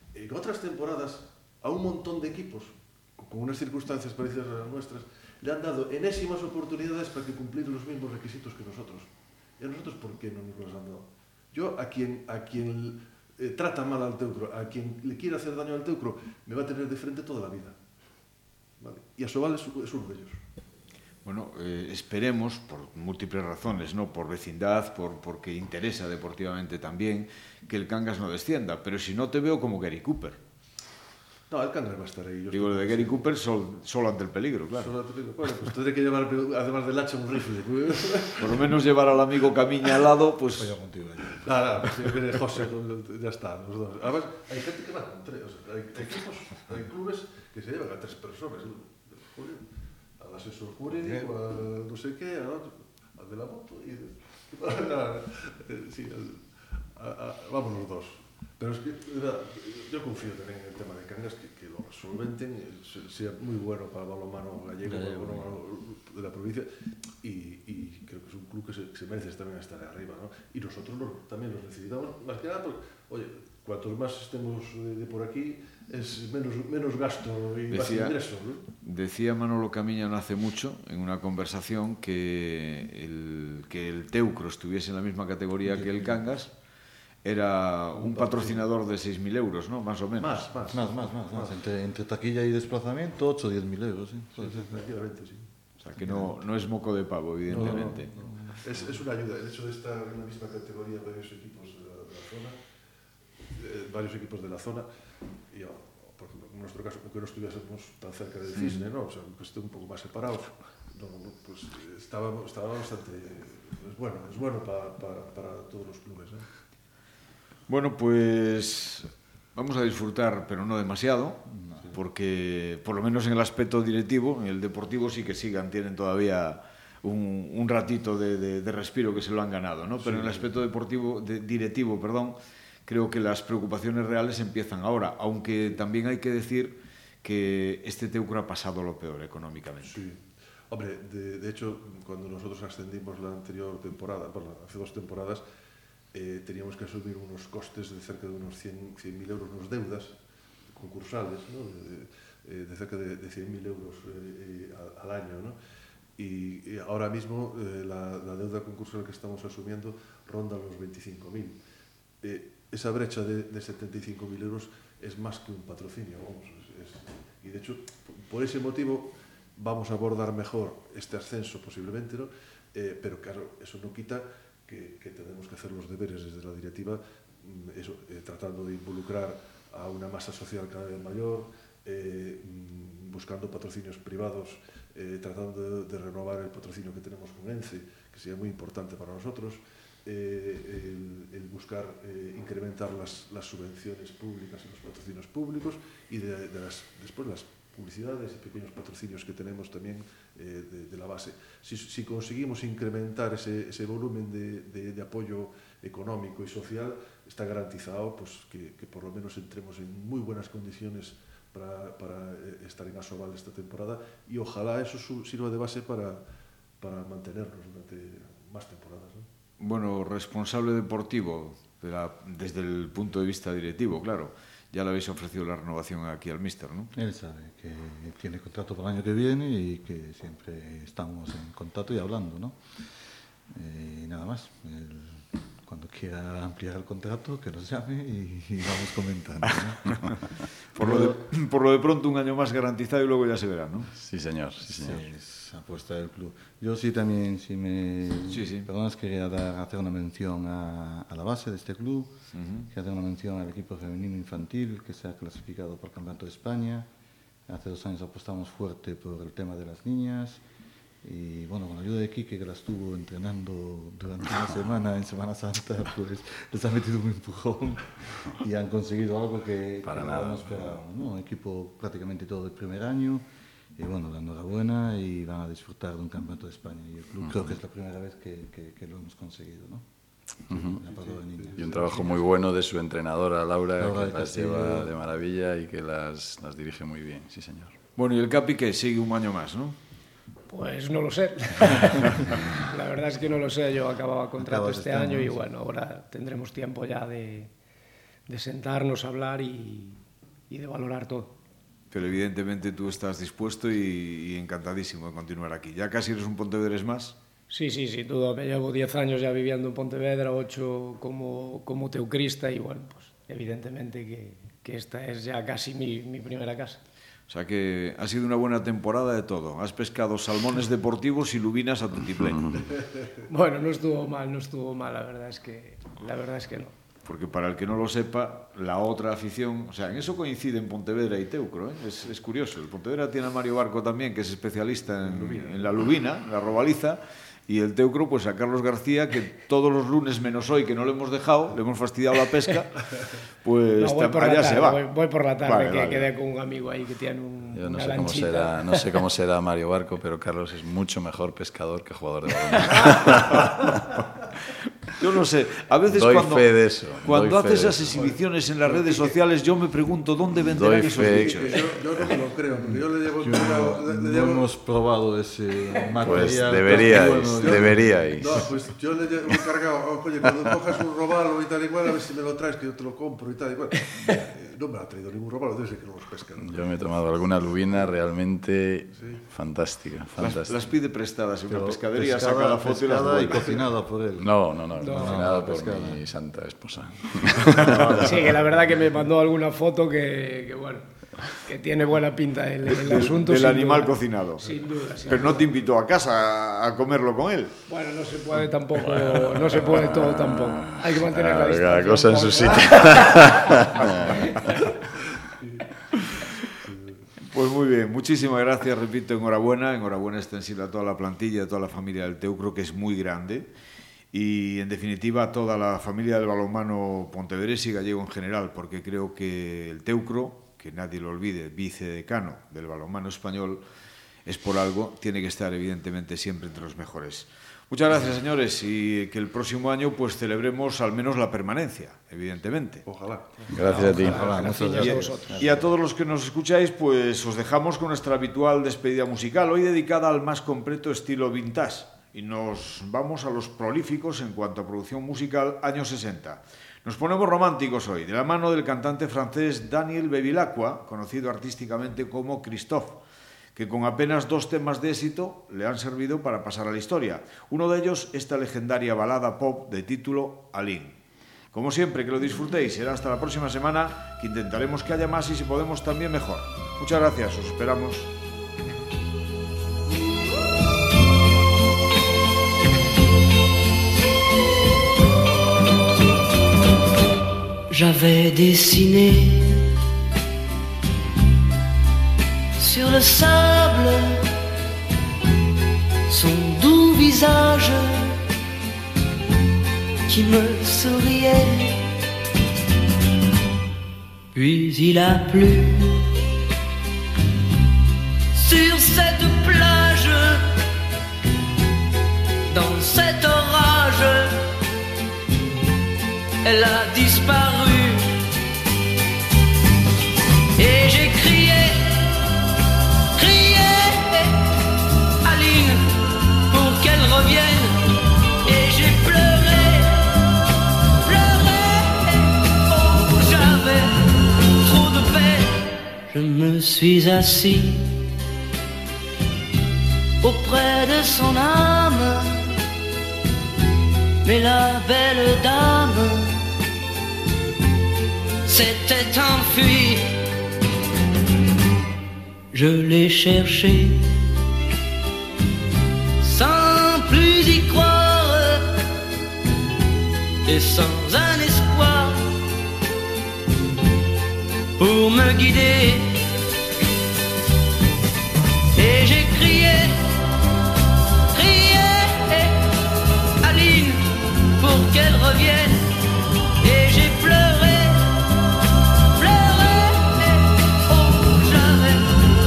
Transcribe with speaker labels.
Speaker 1: en otras temporadas a un montón de equipos, con unas circunstancias parecidas a las nuestras, le han dado enésimas oportunidades para que cumplir los mismos requisitos que nosotros. ¿Y a nosotros por qué no nos los han dado? Yo, a quien, a quien eh, trata mal al teucro, a quien le quiere hacer daño al teucro, me va a tener de frente toda la vida. ¿Vale? Y a Sobal es, es uno de ellos.
Speaker 2: Bueno, eh, esperemos, por múltiples razones, ¿no? por vecindad, por, porque interesa deportivamente también, que el Cangas no descienda. Pero si no, te veo como Gary Cooper.
Speaker 1: No, el cándor va a estar ahí. Yo
Speaker 2: Digo, lo de Gary Cooper sol, solo ante el peligro, claro.
Speaker 1: Solo ante el peligro. Bueno, pues tendré que llevar, además del hacha, un rifle.
Speaker 2: Por lo menos llevar al amigo Camiña al lado, pues...
Speaker 1: Vaya contigo. Nada, nada, si viene José, ya está, los dos. Además, hay gente que va con tres, o sea, hay, hay, equipos, hay clubes que se llevan a tres personas. ¿eh? Al asesor jurídico, a no sé qué, al, otro, al de la moto y... Nada, eh, sí, al, a, a, vamos los dos. Pero es que verdad, yo confío tamén en el tema de Cangas que, que lo solventen, sea moi bueno para o balonmano gallego, para o balonmano de la provincia y, y creo que es un club que se, que se merece tamén estar arriba, ¿no? Y nosotros los, también los necesitamos, más que nada porque, oye, cuantos más estemos de, de por aquí, es menos, menos gasto y
Speaker 2: decía, más
Speaker 1: ingreso, ¿no?
Speaker 2: Decía Manolo Camiñano hace mucho, en una conversación, que el, que el Teucro estuviese en la misma categoría sí, que el Cangas, era un patrocinador de 6.000 euros, ¿no? Más o menos.
Speaker 1: Más, más.
Speaker 3: Más, más, más. más. Entre, entre taquilla y desplazamiento, 8 o 10.000 euros, ¿sí? Pues, sí,
Speaker 1: sí, sí.
Speaker 2: O sea, que no, no es moco de pavo, evidentemente. No, no, no.
Speaker 1: Es, es una ayuda. El hecho de estar en la misma categoría varios equipos de la, de la zona, eh, varios equipos de la zona, y oh, por ejemplo, en nuestro caso, aunque no estuviésemos tan cerca del sí. cisne, ¿no? O sea, aunque esté un poco más separados, no, no, pues eh, estaba, estaba bastante... Es bueno, es bueno para, para, para todos los clubes, ¿eh?
Speaker 2: Bueno, pues vamos a disfrutar, pero no demasiado, porque por lo menos en el aspecto directivo, en el deportivo sí que sigan, tienen todavía un, un ratito de, de- de respiro que se lo han ganado, ¿no? Pero en el aspecto deportivo, de- directivo, perdón, creo que las preocupaciones reales empiezan ahora, aunque también hay que decir que este Teucro ha pasado lo peor económicamente.
Speaker 1: Sí. Hombre, de, de hecho, cuando nosotros ascendimos la anterior temporada, bueno, hace dos temporadas, eh, teníamos que asumir unos costes de cerca de unos 100.000 100 euros nos deudas concursales, ¿no? de, de, eh, de cerca de, de 100.000 euros eh, eh al, al año. ¿no? Y, y ahora mismo eh, la, la deuda concursal que estamos asumiendo ronda los 25.000. Eh, esa brecha de, de 75.000 euros es más que un patrocinio, vamos. Es, es, y de hecho, por ese motivo vamos a abordar mejor este ascenso posiblemente, ¿no? eh, pero claro, eso no quita que, que tenemos que hacer los deberes desde la directiva, mm, eso, eh, tratando de involucrar a una masa social cada vez mayor, eh, mm, buscando patrocinios privados, eh, tratando de, de, renovar el patrocinio que tenemos con ENCE, que sería muy importante para nosotros, eh, el, el, buscar eh, incrementar las, las, subvenciones públicas y los patrocinios públicos y de, de las, después las publicidades y pequeños patrocinios que tenemos también eh, de, de la base. Si, si conseguimos incrementar ese, ese volumen de, de, de apoyo económico y social, está garantizado pues, que, que por lo menos entremos en muy buenas condiciones para, para eh, estar en Asobal esta temporada y ojalá eso sirva de base para, para mantenernos durante más temporadas. ¿no?
Speaker 2: Bueno, responsable deportivo, de la, desde el punto de vista directivo, claro. Ya le habéis ofrecido la renovación aquí al míster, ¿no?
Speaker 3: Él sabe que tiene contrato para el año que viene y que siempre estamos en contacto y hablando, ¿no? Eh, y nada más. Él, cuando quiera ampliar el contrato, que nos llame y, y vamos comentando. ¿no?
Speaker 2: Por lo, de, por lo de pronto, un año más garantizado y luego ya se verá, ¿no?
Speaker 4: Sí, señor, sí, señor.
Speaker 3: es apuesta del club. Yo sí también, si me
Speaker 2: sí, sí.
Speaker 3: perdonas, quería dar, hacer una mención a, a la base de este club, uh -huh. que hacer una mención al equipo femenino infantil que se ha clasificado por el Campeonato de España. Hace dos años apostamos fuerte por el tema de las niñas. Y bueno, con la ayuda de Quique, que la estuvo entrenando durante una semana en Semana Santa, pues les ha metido un empujón y han conseguido algo que,
Speaker 4: Para
Speaker 3: que
Speaker 4: nada,
Speaker 3: no esperábamos. ¿no? Un equipo prácticamente todo el primer año, y bueno, la enhorabuena y van a disfrutar de un campeonato de España. Y el club creo que es la primera vez que, que- que lo hemos conseguido, ¿no? De niñas.
Speaker 4: Y un trabajo muy bueno de su entrenadora Laura,
Speaker 3: Laura
Speaker 4: que las lleva de maravilla y que las, las dirige muy bien, sí señor.
Speaker 2: Bueno, y el Capi que sigue un año más, ¿no?
Speaker 5: Pues no lo sé. la verdad es que no lo sé. Yo acababa contrato
Speaker 3: Acabas
Speaker 5: este
Speaker 3: este
Speaker 5: año
Speaker 3: año,
Speaker 5: y bueno, ahora tendremos tiempo ya de, de sentarnos, hablar y, y de valorar todo.
Speaker 2: pero evidentemente tú estás dispuesto y, y encantadísimo de continuar aquí. Ya casi eres un Pontevedres más.
Speaker 5: Sí, sí, sí, todo. Me llevo 10 años ya viviendo en Pontevedra, 8 como, como teucrista y bueno, pues evidentemente que, que esta es ya casi mi, mi primera casa.
Speaker 2: O sea que ha sido una buena temporada de todo. Has pescado salmones deportivos y lubinas a tu
Speaker 5: bueno, no estuvo mal, no estuvo mal, la verdad es que, la verdad es que no.
Speaker 2: Porque para el que no lo sepa, la otra afición, o sea, en eso coincide en Pontevedra y Teucro, ¿eh? es, es curioso. El Pontevedra tiene a Mario Barco también, que es especialista en, en la lubina, la robaliza, y el Teucro, pues a Carlos García, que todos los lunes menos hoy, que no le hemos dejado, le hemos fastidiado la pesca, pues
Speaker 5: No, voy la
Speaker 2: allá
Speaker 5: tarde,
Speaker 2: se va.
Speaker 5: Voy, voy por la tarde,
Speaker 2: Vale,
Speaker 5: que
Speaker 2: vale.
Speaker 5: quedé con un amigo ahí que tiene un,
Speaker 4: Yo no
Speaker 5: una
Speaker 4: sé, cómo
Speaker 5: lanchita.
Speaker 4: será, no sé cómo será Mario Barco, pero Carlos es mucho mejor pescador que jugador de balonmano.
Speaker 2: Yo no sé, a veces
Speaker 4: Doy
Speaker 2: cuando,
Speaker 4: fe de eso,
Speaker 2: cuando
Speaker 4: doy fe
Speaker 2: haces
Speaker 4: de
Speaker 2: esas
Speaker 4: eso.
Speaker 2: exhibiciones en las redes sociales, yo me pregunto dónde venderán
Speaker 4: Doy
Speaker 2: esos
Speaker 4: fe.
Speaker 2: bichos.
Speaker 1: Yo, yo no lo creo, porque yo le llevo...
Speaker 3: Yo
Speaker 1: le,
Speaker 3: no,
Speaker 1: le
Speaker 3: no
Speaker 1: llevo
Speaker 3: hemos probado ese material.
Speaker 4: Pues deberíais,
Speaker 3: bueno, yo-
Speaker 4: deberíais.
Speaker 1: No, pues yo le llevo encargado, oh, coño, cuando cojas un robalo y tal y cual, a ver si me lo traes, que yo te lo compro y tal y cual. No me ha traído ningún robalo, ser que no los pescan.
Speaker 4: Yo me he tomado alguna lubina realmente fantástica,
Speaker 2: Las,
Speaker 4: fantástica.
Speaker 2: las pide prestadas en una pescadería,
Speaker 3: pescada-
Speaker 2: saca la foto y las
Speaker 3: y cocinada por él.
Speaker 4: No, no, no, cocinada por
Speaker 3: pescada.
Speaker 4: mi santa esposa.
Speaker 5: Sí, que la verdad que me mandó alguna foto que, que bueno, que tiene buena pinta el, el asunto.
Speaker 2: Del animal
Speaker 5: duda.
Speaker 2: cocinado.
Speaker 5: Sin duda, sin
Speaker 2: Pero no
Speaker 5: duda.
Speaker 2: te invitó a casa a comerlo con él.
Speaker 5: Bueno, no se puede tampoco, no se puede todo tampoco. Hay que mantener la
Speaker 4: Claro,
Speaker 5: distancia.
Speaker 4: cada cosa en su sitio.
Speaker 2: Pues muy bien, muchísimas gracias, repito, enhorabuena, enhorabuena extensiva a toda la plantilla, a toda la familia del Teucro, que es muy grande, y en definitiva a toda la familia del balonmano pontevedrés y gallego en general, porque creo que el Teucro, que nadie lo olvide, vicedecano del balonmano español, es por algo, tiene que estar evidentemente siempre entre los mejores. Muchas gracias, señores, y que el próximo año pues celebremos al menos la permanencia, evidentemente.
Speaker 1: Ojalá.
Speaker 4: Gracias a ti.
Speaker 3: Ojalá, muchas
Speaker 5: Gracias
Speaker 2: Y
Speaker 5: a
Speaker 2: a,
Speaker 5: vosotros.
Speaker 2: y a todos los que nos escucháis, pues os dejamos con nuestra habitual despedida musical, hoy dedicada al más completo estilo vintage. Y nos vamos a los prolíficos en cuanto a producción musical años 60. Nos ponemos románticos hoy, de la mano del cantante francés Daniel Bevilacqua, conocido artísticamente como Christophe, que con apenas dos temas de éxito le han servido para pasar a la historia. Uno de ellos, esta legendaria balada pop de título Aline. Como siempre, que lo disfrutéis. Será hasta la próxima semana, que intentaremos que haya más y si podemos también mejor. Muchas gracias, os esperamos.
Speaker 6: J'avais dessiné sur le sable son doux visage qui me souriait. Puis il a plu sur cette plage, dans cet orage elle a disparu. Me suis assis auprès de son âme. Mais la belle dame s'était enfuie. Je l'ai cherchée sans plus y croire et sans un espoir pour me guider.